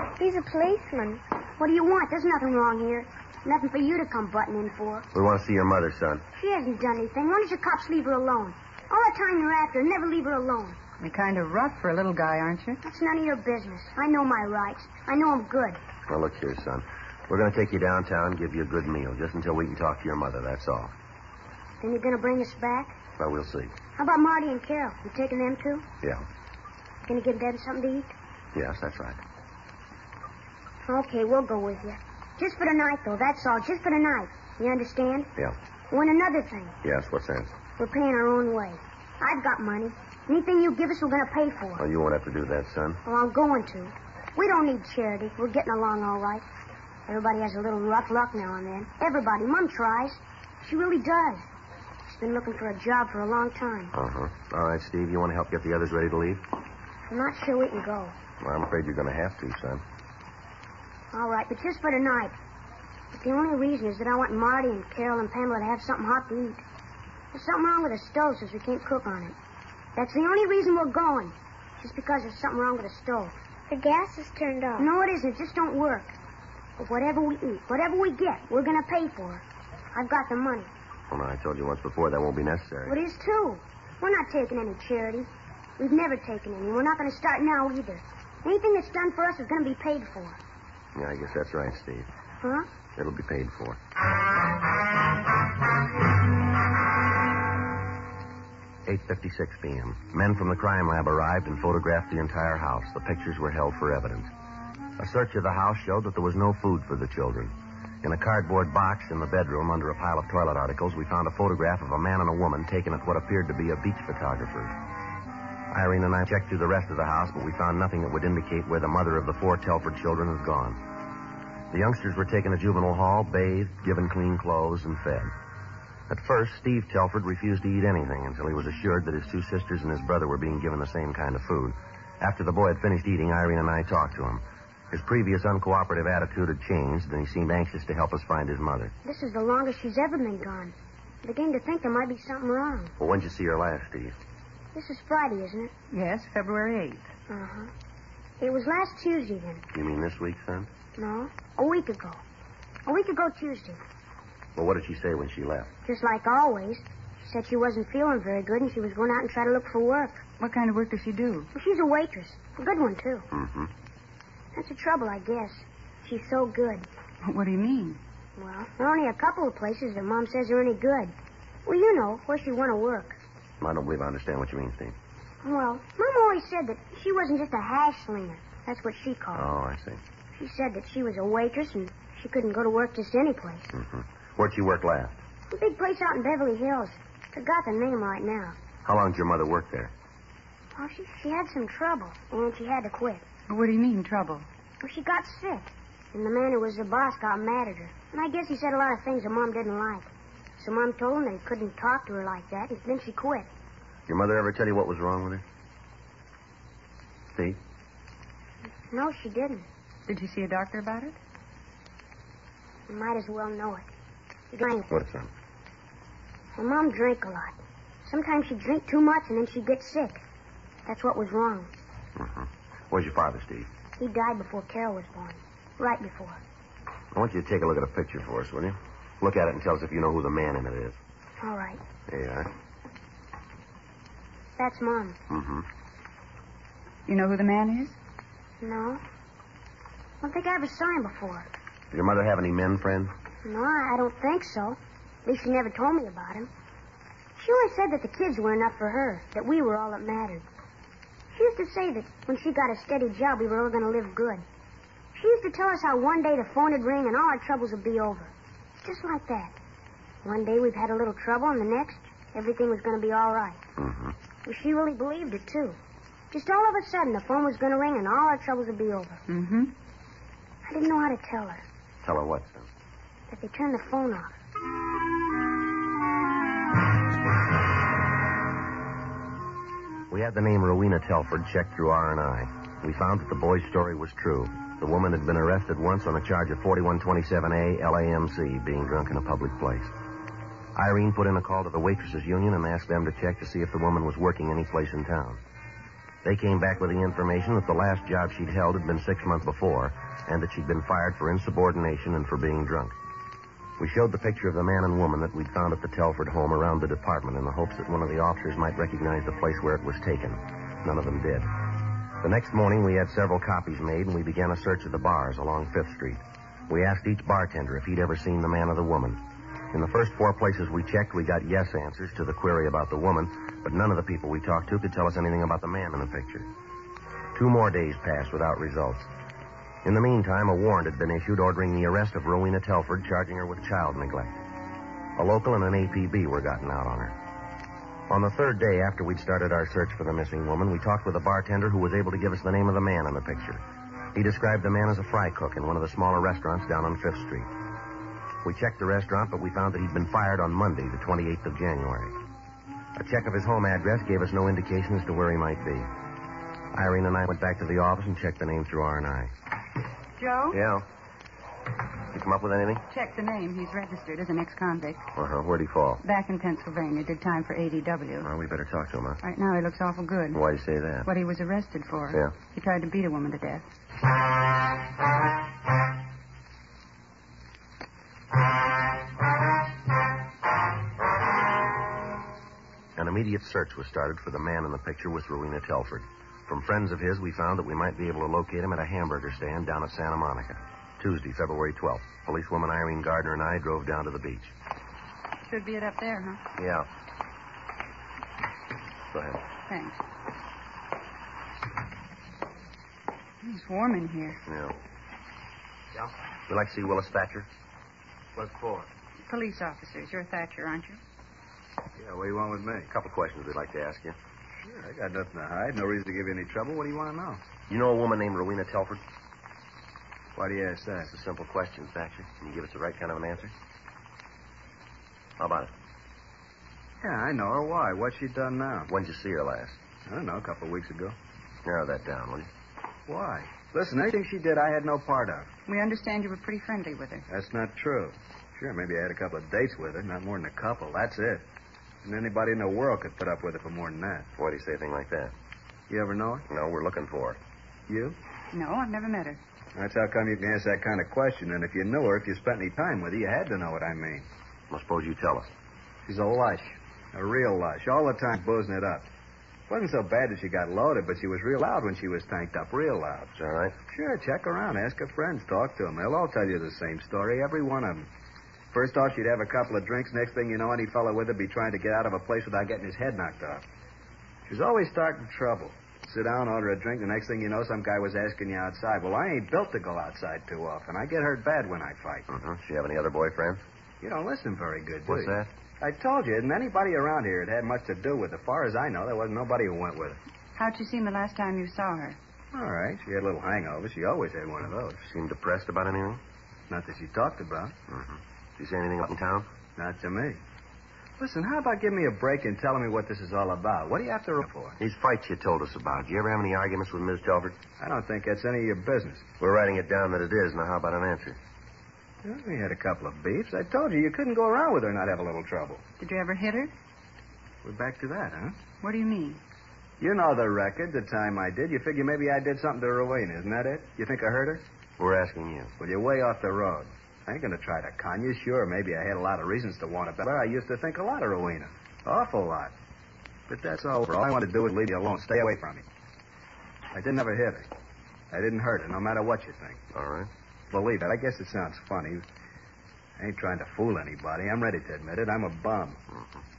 He's a policeman. What do you want? There's nothing wrong here. Nothing for you to come butting in for. We want to see your mother, son. She hasn't done anything. Why don't you cops leave her alone? All the time you're after, never leave her alone. You're kind of rough for a little guy, aren't you? That's none of your business. I know my rights. I know I'm good. Now, look here, son. We're going to take you downtown, give you a good meal, just until we can talk to your mother, that's all. Then you're gonna bring us back? But we'll see. How about Marty and Carol? You taking them too? Yeah. Gonna give them something to eat? Yes, that's right. Okay, we'll go with you. Just for tonight, though. That's all. Just for tonight. You understand? Yeah. One another thing. Yes, what's that? We're paying our own way. I've got money. Anything you give us, we're gonna pay for. Well, you won't have to do that, son. Well, I'm going to. We don't need charity. We're getting along all right. Everybody has a little rough luck now and then. Everybody. Mom tries. She really does. She's been looking for a job for a long time. Uh huh. All right, Steve, you want to help get the others ready to leave? I'm not sure we can go. Well, I'm afraid you're going to have to, son. All right, but just for tonight. But the only reason is that I want Marty and Carol and Pamela to have something hot to eat. There's something wrong with the stove since we can't cook on it. That's the only reason we're going. Just because there's something wrong with the stove. The gas is turned off. No, it isn't. It just don't work. But whatever we eat, whatever we get, we're going to pay for it. I've got the money. Well, I told you once before that won't be necessary. Well, it is too. We're not taking any charity. We've never taken any. We're not going to start now either. Anything that's done for us is going to be paid for. Yeah, I guess that's right, Steve. Huh? It'll be paid for. Eight fifty-six p.m. Men from the crime lab arrived and photographed the entire house. The pictures were held for evidence. A search of the house showed that there was no food for the children. In a cardboard box in the bedroom under a pile of toilet articles, we found a photograph of a man and a woman taken at what appeared to be a beach photographer. Irene and I checked through the rest of the house, but we found nothing that would indicate where the mother of the four Telford children had gone. The youngsters were taken to juvenile hall, bathed, given clean clothes, and fed. At first, Steve Telford refused to eat anything until he was assured that his two sisters and his brother were being given the same kind of food. After the boy had finished eating, Irene and I talked to him. His previous uncooperative attitude had changed, and he seemed anxious to help us find his mother. This is the longest she's ever been gone. I begin to think there might be something wrong. Well, when'd you see her last, Steve? This is Friday, isn't it? Yes, February 8th. Uh huh. It was last Tuesday then. You mean this week, son? No, a week ago. A week ago Tuesday. Well, what did she say when she left? Just like always. She said she wasn't feeling very good and she was going out and try to look for work. What kind of work does she do? Well, she's a waitress. A good one, too. Mm-hmm. That's the trouble, I guess. She's so good. What do you mean? Well, there are only a couple of places that Mom says are any good. Well, you know, where she want to work. I don't believe I understand what you mean, Steve. Well, Mom always said that she wasn't just a hash slinger. That's what she Oh, called I it. see. She said that she was a waitress and she couldn't go to work just any place. Mm-hmm. Where'd she work last? A big place out in Beverly Hills. Forgot the name right now. How long did your mother work there? Well, she, she had some trouble, and she had to quit. What do you mean, trouble? Well, she got sick, and the man who was the boss got mad at her. And I guess he said a lot of things that Mom didn't like. So Mom told him that he couldn't talk to her like that, and then she quit. Your mother ever tell you what was wrong with her? Steve? No, she didn't. Did you see a doctor about it? You might as well know it. She drank. What's wrong? Her mom drank a lot. Sometimes she'd drink too much, and then she'd get sick. That's what was wrong. Mm-hmm. Where's your father, Steve? He died before Carol was born. Right before. I want you to take a look at a picture for us, will you? Look at it and tell us if you know who the man in it is. All right. There you are. That's Mom. Mm-hmm. You know who the man is? No. I don't think I ever saw him before. Did your mother have any men friends? No, I I don't think so. At least she never told me about him. She always said that the kids were enough for her, that we were all that mattered. She used to say that when she got a steady job, we were all going to live good. She used to tell us how one day the phone would ring and all our troubles would be over. Just like that. One day we've had a little trouble, and the next, everything was going to be all right. Mm-hmm. Well, she really believed it, too. Just all of a sudden, the phone was going to ring and all our troubles would be over. Mm-hmm. I didn't know how to tell her Tell her what, son? that they turned the phone off. We had the name Rowena Telford checked through R&I. We found that the boy's story was true. The woman had been arrested once on a charge of 4127A LAMC, being drunk in a public place. Irene put in a call to the waitresses union and asked them to check to see if the woman was working any place in town. They came back with the information that the last job she'd held had been six months before, and that she'd been fired for insubordination and for being drunk. We showed the picture of the man and woman that we'd found at the Telford home around the department in the hopes that one of the officers might recognize the place where it was taken. None of them did. The next morning, we had several copies made, and we began a search of the bars along Fifth Street. We asked each bartender if he'd ever seen the man or the woman. In the first four places we checked, we got yes answers to the query about the woman, but none of the people we talked to could tell us anything about the man in the picture. Two more days passed without results. In the meantime, a warrant had been issued ordering the arrest of Rowena Telford, charging her with child neglect. A local and an APB were gotten out on her. On the third day after we'd started our search for the missing woman, we talked with a bartender who was able to give us the name of the man in the picture. He described the man as a fry cook in one of the smaller restaurants down on Fifth Street. We checked the restaurant, but we found that he'd been fired on Monday, the 28th of January. A check of his home address gave us no indication as to where he might be. Irene and I went back to the office and checked the name through R&I. Joe? Yeah. You come up with anything? Check the name. He's registered as an ex-convict. Uh-huh. Where'd he fall? Back in Pennsylvania, did time for ADW. Well, we better talk to him, huh? Right now he looks awful good. Why do you say that? What he was arrested for. Yeah. He tried to beat a woman to death. An immediate search was started for the man in the picture with Rowena Telford. From friends of his, we found that we might be able to locate him at a hamburger stand down at Santa Monica. Tuesday, February 12th, policewoman Irene Gardner and I drove down to the beach. Should be it up there, huh? Yeah. Go ahead. Thanks. It's warm in here. Yeah. Yeah? Would you like to see Willis Thatcher? What for? Police officers. You're Thatcher, aren't you? Yeah, what do you want with me? A couple questions we'd like to ask you. Sure, I got nothing to hide. No reason to give you any trouble. What do you want to know? You know a woman named Rowena Telford? Why do you ask that? That's a simple question, Thatcher. Can you give us the right kind of an answer? How about it? Yeah, I know her. Why? What's she done now? When did you see her last? I don't know, a couple of weeks ago. Narrow that down, will you? Why? Listen, anything she did, I had no part of. We understand you were pretty friendly with her. That's not true. Sure, maybe I had a couple of dates with her, not more than a couple. That's it. And anybody in the world could put up with her for more than that. Why do you say a thing like that? You ever know her? No, we're looking for her. You? No, I've never met her. That's how come you can ask that kind of question. And if you knew her, if you spent any time with her, you had to know what I mean. Well, suppose you tell us. She's a lush, a real lush, all the time boozing it up. Wasn't so bad that she got loaded, but she was real loud when she was tanked up, real loud. Is that right? Sure, check around, ask her friends, talk to them. They'll all tell you the same story, every one of them. First off, she'd have a couple of drinks. Next thing you know, any fellow with her'd be trying to get out of a place without getting his head knocked off. She was always starting trouble. Sit down, order a drink. The next thing you know, some guy was asking you outside. Well, I ain't built to go outside too often. I get hurt bad when I fight. Mm-hmm. Does she have any other boyfriends? You don't listen very good, do What's you? that? I told you, isn't anybody around here that had much to do with it. As far as I know, there wasn't nobody who went with it. How'd she seem the last time you saw her? All right, she had a little hangover. She always had one of those. Seem depressed about anything? Not that she talked about. Mm-hmm. Did you say anything up in town? Not to me. Listen, how about giving me a break and telling me what this is all about? What do you have to root for? These fights you told us about. Do you ever have any arguments with Ms. Telford? I don't think that's any of your business. We're writing it down that it is. Now, how about an answer? Well, we had a couple of beefs. I told you, you couldn't go around with her and not have a little trouble. Did you ever hit her? We're back to that, huh? What do you mean? You know the record, the time I did. You figure maybe I did something to Rowena, isn't that it? You think I hurt her? We're asking you. Well, you're way off the road. I ain't gonna try to con you. Sure, maybe I had a lot of reasons to want it better. I used to think a lot of Rowena. Awful lot. But that's all. All I want to do is leave you alone. Stay away from me. I didn't ever hit her. I didn't hurt her, no matter what you think. All right. Believe it. I guess it sounds funny. I ain't trying to fool anybody. I'm ready to admit it. I'm a bum.